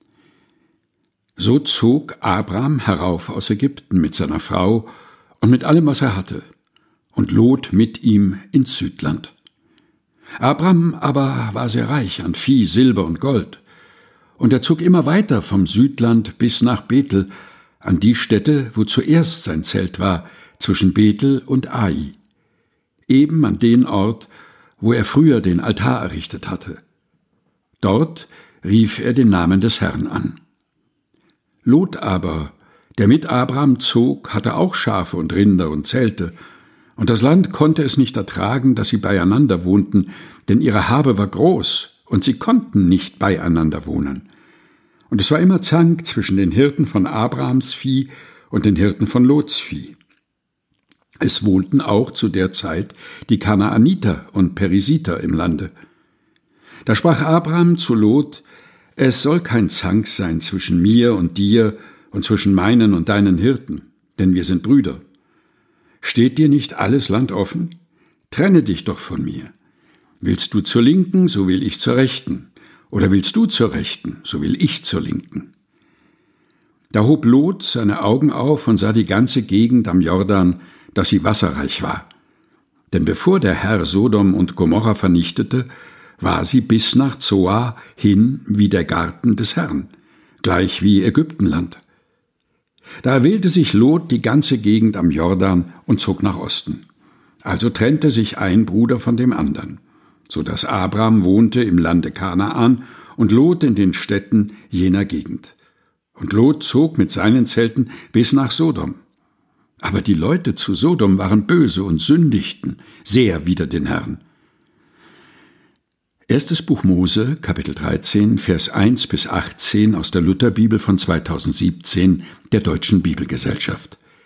So zog Abraham herauf aus Ägypten mit seiner Frau und mit allem, was er hatte, und Lot mit ihm ins Südland. Abraham aber war sehr reich an Vieh, Silber und Gold, und er zog immer weiter vom Südland bis nach Bethel, an die Stätte, wo zuerst sein Zelt war, zwischen Bethel und Ai, eben an den Ort, wo er früher den Altar errichtet hatte. Dort rief er den Namen des Herrn an. Lot aber, der mit Abraham zog, hatte auch Schafe und Rinder und Zelte, und das Land konnte es nicht ertragen, dass sie beieinander wohnten, denn ihre Habe war groß, und sie konnten nicht beieinander wohnen. Und es war immer Zank zwischen den Hirten von Abrahams Vieh und den Hirten von Lots Vieh. Es wohnten auch zu der Zeit die Kanaaniter und Perisiter im Lande. Da sprach Abraham zu Lot, es soll kein Zank sein zwischen mir und dir und zwischen meinen und deinen Hirten, denn wir sind Brüder. Steht dir nicht alles Land offen? Trenne dich doch von mir. Willst du zur Linken, so will ich zur Rechten. Oder willst du zur Rechten, so will ich zur Linken. Da hob Lot seine Augen auf und sah die ganze Gegend am Jordan, dass sie wasserreich war. Denn bevor der Herr Sodom und Gomorra vernichtete, war sie bis nach Zoar hin wie der Garten des Herrn, gleich wie Ägyptenland. Da erwählte sich Lot die ganze Gegend am Jordan und zog nach Osten. Also trennte sich ein Bruder von dem anderen, so dass Abraham wohnte im Lande Kanaan und Lot in den Städten jener Gegend. Und Lot zog mit seinen Zelten bis nach Sodom. Aber die Leute zu Sodom waren böse und sündigten sehr wider den Herrn. Erstes Buch Mose, Kapitel 13, Vers 1 bis 18 aus der Lutherbibel von 2017 der Deutschen Bibelgesellschaft.